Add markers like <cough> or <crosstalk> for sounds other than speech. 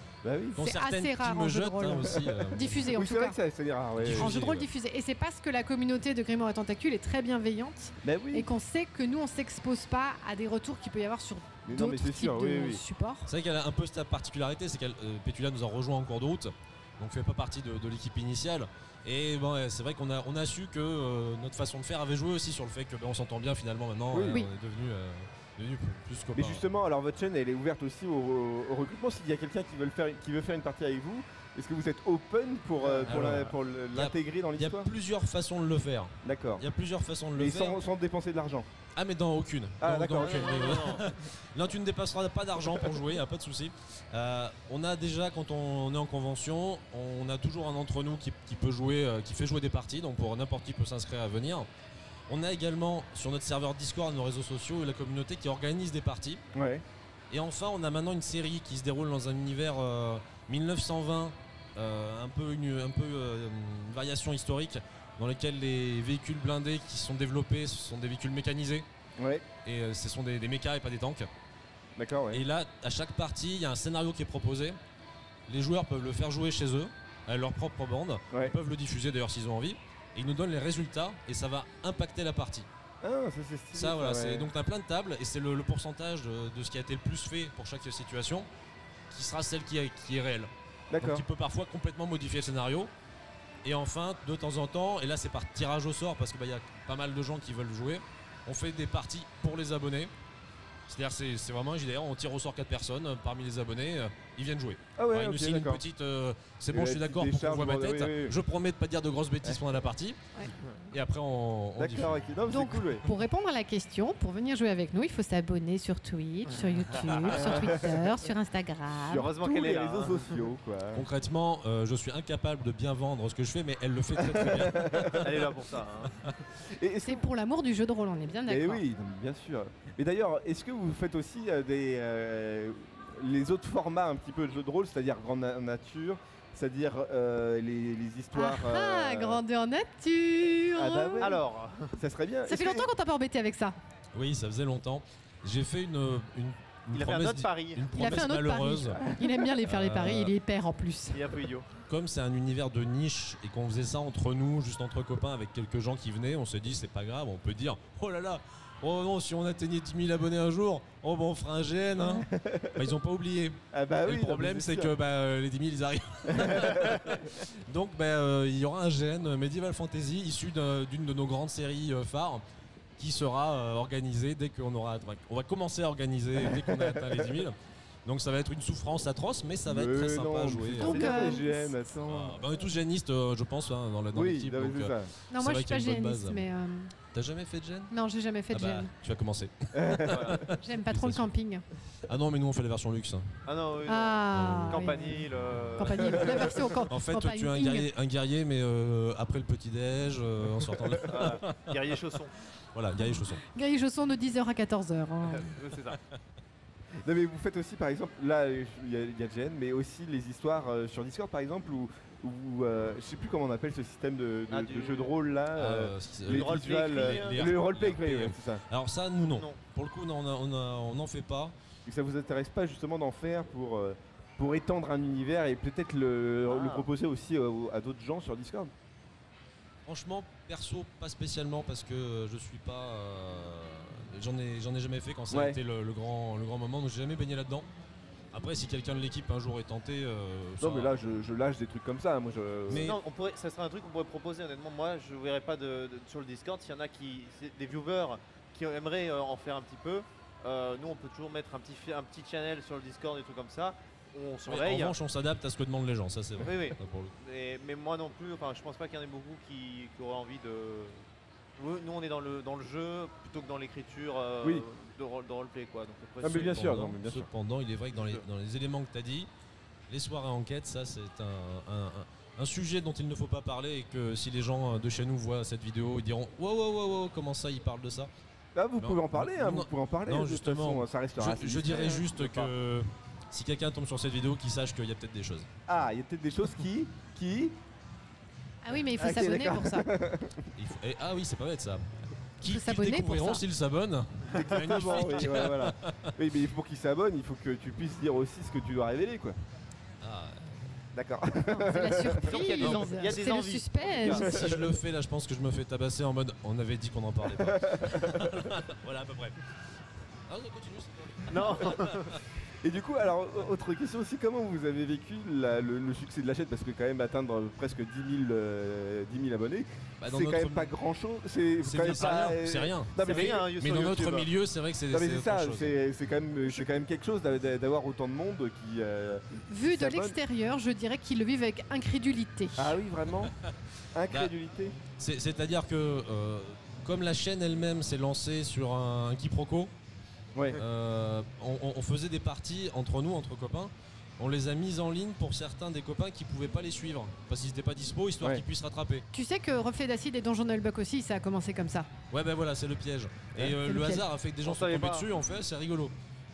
Bah oui. dont C'est certaines assez rare qui en me jeu de jettent rôle. hein, aussi. <laughs> euh, Diffusées en Oui, tout c'est vrai cas. que ça, c'est rare. ouais. Diffusé. En jeu de rôle ouais. diffusé. Et c'est parce que la communauté de Grimoire et Tentacule est très bienveillante Bah oui. et qu'on sait que nous, on s'expose pas à des retours qu'il peut y avoir sur Mais non, d'autres mais c'est types sûr, de oui, oui. supports. C'est vrai qu'elle a un peu sa particularité, c'est qu'elle euh, Pétula nous a rejoint en cours de route, donc fait pas partie de, de l'équipe initiale. Et bon, ouais, c'est vrai qu'on a, on a su que euh, notre façon de faire avait joué aussi sur le fait que ben, on s'entend bien finalement maintenant, Oui. euh, Oui. on est devenu, euh, devenu plus, plus Mais copains. justement, alors votre chaîne, elle est ouverte aussi au, au- au recrutement. S'il y a quelqu'un qui veut, le faire, qui veut faire une partie avec vous, est-ce que vous êtes open pour, euh, pour Alors, la- pour le- y a- l'intégrer dans Il y a l'histoire plusieurs façons de le faire. D'accord. Il y a plusieurs façons de le Et faire. sans, sans dépenser de l'argent. Ah mais dans aucune. Ah, Dans- d'accord, dans ok. aucune. euh, Non, tu ne dépasseras pas d'argent pour jouer, y a pas de souci. Euh, on a déjà quand on est en convention, on a toujours un d'entre nous qui, qui peut jouer, euh, qui fait jouer des parties, donc pour n'importe qui peut s'inscrire à venir. On a également sur notre serveur Discord, nos réseaux sociaux et la communauté qui organise des parties. Ouais. Et enfin, on a maintenant une série qui se déroule dans un univers euh, 1920, euh, un peu, une, un peu euh, une variation historique, dans lequel les véhicules blindés qui sont développés, ce sont des véhicules mécanisés. Ouais. Et euh, ce sont des, des mechas et pas des tanks. D'accord, ouais. Et là, à chaque partie, il y a un scénario qui est proposé. Les joueurs peuvent le faire jouer chez eux, à leur propre bande. Ouais. Ils peuvent le diffuser d'ailleurs s'ils ont envie. Et ils nous donnent les résultats et ça va impacter la partie. Ah, ça c'est stylé. Ça, voilà, c'est ouais. donc t'as plein de tables et c'est le, le pourcentage de, de ce qui a été le plus fait pour chaque situation qui sera celle qui, est- qui est réelle. Donc D'accord. tu peux parfois complètement modifier le scénario. Et enfin, de temps en temps, et là c'est par tirage au sort parce qu'il y a pas mal de gens qui veulent jouer, on fait des parties pour les abonnés. C'est-à-dire c'est- c'est vraiment un JDR, on tire au sort 4 personnes euh, parmi les abonnés, euh, ils viennent jouer. Ah ouais, Enfin, ils ok, nous signent une d'accord. petite... euh, c'est Et bon, la je suis petite d'accord pour qu'on décharge, voit ma bon, tête. oui, oui, oui. Je promets de pas dire de grosses bêtises pendant la partie. Ouais. Et après on... on diffuse. D'accord, ok. Non, mais Donc- c'est cool, ouais. Pour répondre à la question, pour venir jouer avec nous, il faut s'abonner sur Twitch, sur YouTube, <laughs> sur Twitter, sur Instagram. Sur heureusement tous qu'elle est les là, réseaux hein. sociaux, <laughs> quoi. Concrètement, euh, je suis incapable de bien vendre ce que je fais, mais elle le fait très très bien. <laughs> <laughs> Elle est là pour ça. hein. Et est-ce C'est pour l'amour du jeu de rôle, on est bien Mais d'accord. oui, non, mais bien sûr. Mais d'ailleurs, est-ce que vous faites aussi euh, des, euh, les autres formats un petit peu de jeux de rôle, c'est-à-dire grande na- nature, c'est-à-dire euh, les, les Ah, histoires. ah, euh, grandeur nature Ah bah ouais. Alors, Ça serait bien. Ça fait longtemps qu'on t'a pas embêté avec ça. Oui, ça faisait longtemps. J'ai fait une, une, une il a fait un promesse, autre pari. une Il a fait promesse un autre pari. malheureuse. Il aime bien les faire les paris, Euh, il est hyper en plus. Il est un <laughs> peu idiot. Comme c'est un univers de niche et qu'on faisait ça entre nous, juste entre copains, avec quelques gens qui venaient, on se dit c'est pas grave, on peut dire oh là là, oh non, si on atteignait 10 000 abonnés un jour, oh bon, on fera un GN. hein. Bah, ils ont pas oublié. Ah bah Et oui, le non, mais problème, c'est sûr. que bah, euh, les 10 000 <laughs> ils arrivent. Donc bah, euh, il y aura un GN Medieval Fantasy issu d'un- d'une de nos grandes séries euh, phares qui sera euh, organisée dès qu'on aura. enfin, On va commencer à organiser dès qu'on a atteint les 10 000. Donc ça va être une souffrance atroce, mais ça va être Mais très sympa non, à mais jouer. hein. c'est Donc, bien, euh, les GM, attends. Ah, bah, on est tous génistes, euh, je pense, hein, dans la- dans oui, l'équipe. non, mais donc, c'est euh, ça. Non, C'est moi je vrai suis pas qu'il y a une bonne géaniste, base. mais euh, T'as jamais fait de gène non, j'ai jamais fait de Ah bah, gène. Tu vas commencer. Voilà. <laughs> J'aime pas trop le camping. Ah non, mais nous on fait la version luxe. Ah non, oui, non. Ah, oui. Campanile. euh, Campanile. La version cam- En fait, toi, campagne. tu es un guerrier, un guerrier, mais euh, après le petit déj, euh, en sortant. de- voilà. Guerrier chausson. Voilà, guerrier chausson. Guerrier chausson de 10h à 14h. hein. <laughs> Ouais, c'est ça. Non mais vous faites aussi par exemple, là euh, il y, a- il y a GN, mais aussi les histoires euh, sur Discord par exemple, ou ou, euh, je sais plus comment on appelle ce système de, de- Ah, de du- jeu de rôle là. euh, Euh, c'est- les le roleplay visuals, écrit, euh, hein. le roleplay, écrit, RP, ouais, ouais. c'est ça. Alors ça, nous non. Non. Pour le coup, non, on a- on a- on n'en fait pas. Et ça vous intéresse pas justement d'en faire pour, euh, pour étendre un univers et peut-être le, Ah. le proposer aussi euh, au- à d'autres gens sur Discord Franchement, perso, pas spécialement parce que euh, je suis pas. euh, j'en ai, j'en ai jamais fait quand ça a Ouais. été le, le grand, le grand moment. Donc j'ai jamais baigné là-dedans. Après, si quelqu'un de l'équipe un jour est tenté, euh, Non ça- mais là je, je lâche des trucs comme ça, moi je... Mais- Et- Non, on pourrait, ça serait un truc qu'on pourrait proposer honnêtement. Moi, je verrais pas de, de- sur le Discord. S'il y en a qui, c'est des viewers qui aimeraient euh, en faire un petit peu, euh, nous on peut toujours mettre un petit, fi- un petit channel sur le Discord et tout comme ça. On Ouais, en hein. surveille. revanche, on s'adapte à ce que demandent les gens. Ça, c'est vrai. oui, oui. Ça, pour le coup. Mais, mais moi non plus. Enfin, je pense pas qu'il y en ait beaucoup qui, qui auraient envie de. Nous, nous, on est dans le dans le jeu plutôt que dans l'écriture. euh, Oui. de, role- de roleplay quoi. Donc après, Ah, mais c'est- bien sûr, Cependant- non, mais bien sûr. Cependant, il est vrai que dans les, dans les éléments que tu as dit, les soirées enquête, ça c'est un, un- un- un sujet dont il ne faut pas parler et que si les gens euh, de chez nous voient cette vidéo, ils diront Wow, wow, wow, wow, comment ça, ils parlent de ça Là, vous Non, pouvez en parler, hein, non, vous pouvez en parler. non, de toute justement. façon, ça reste Je, je dirais juste que si quelqu'un tombe sur cette vidéo, qu'il sache qu'il y a peut-être des choses. Ah, il y a peut-être des choses qui. qui Ah oui, mais il faut Ok, s'abonner d'accord. pour ça. Il faut- et- ah oui, c'est pas bête ça. Qui, Faut qui s'abonner pour découvriront ça. s'ils s'abonnent Exactement, oui, Magnifique. voilà, voilà. Oui, mais pour qu'ils s'abonnent, il faut que tu puisses dire aussi ce que tu dois révéler, quoi. Ah, D'accord. <laughs> Non, C'est la Donc, il y a des surprise. envies. Il y a des C'est le envies. suspense. si je le fais là, je pense que je me fais tabasser en mode on avait dit qu'on en <laughs> parlait pas. voilà à peu près. Ah, on continue, c'est pas- Non, <laughs> Et du coup, alors, au- autre question aussi, comment vous avez vécu la- le, le succès de la chaîne Parce que, quand même, atteindre presque 10 000, euh, 10 000 abonnés, Bah, c'est dans quand notre- même pas grand chose. C'est C'est quand bien, même c'est pas- euh, rien, c'est rien. Non, c'est mais rien. Mais sur dans YouTube. notre milieu, c'est vrai que c'est hein. Non, mais c'est c'est autre ça, chose. c'est c'est quand, même- euh, c'est quand même quelque chose d'a- d'a- d'avoir autant de monde qui. euh, Vu de s'abonne. l'extérieur, je dirais qu'ils le vivent avec incrédulité. Ah oui, <laughs> vraiment Bah, Incrédulité C'est- C'est-à-dire que euh, comme la chaîne elle-même s'est lancée sur un, quiproquo, Ouais. euh, on, on- on faisait des parties entre nous, entre copains. On les a mises en ligne pour certains des copains qui pouvaient pas les suivre parce qu'ils n'étaient pas dispo, histoire Ouais. qu'ils puissent rattraper. Tu sais que Reflet d'Acide et Donjon Nullbuck aussi, ça a commencé comme ça. Ouais, ben voilà, c'est le piège. Ouais. Et euh, C'est le, le piège. hasard a fait que des gens On sont savait tombés pas. dessus, on fait, c'est rigolo.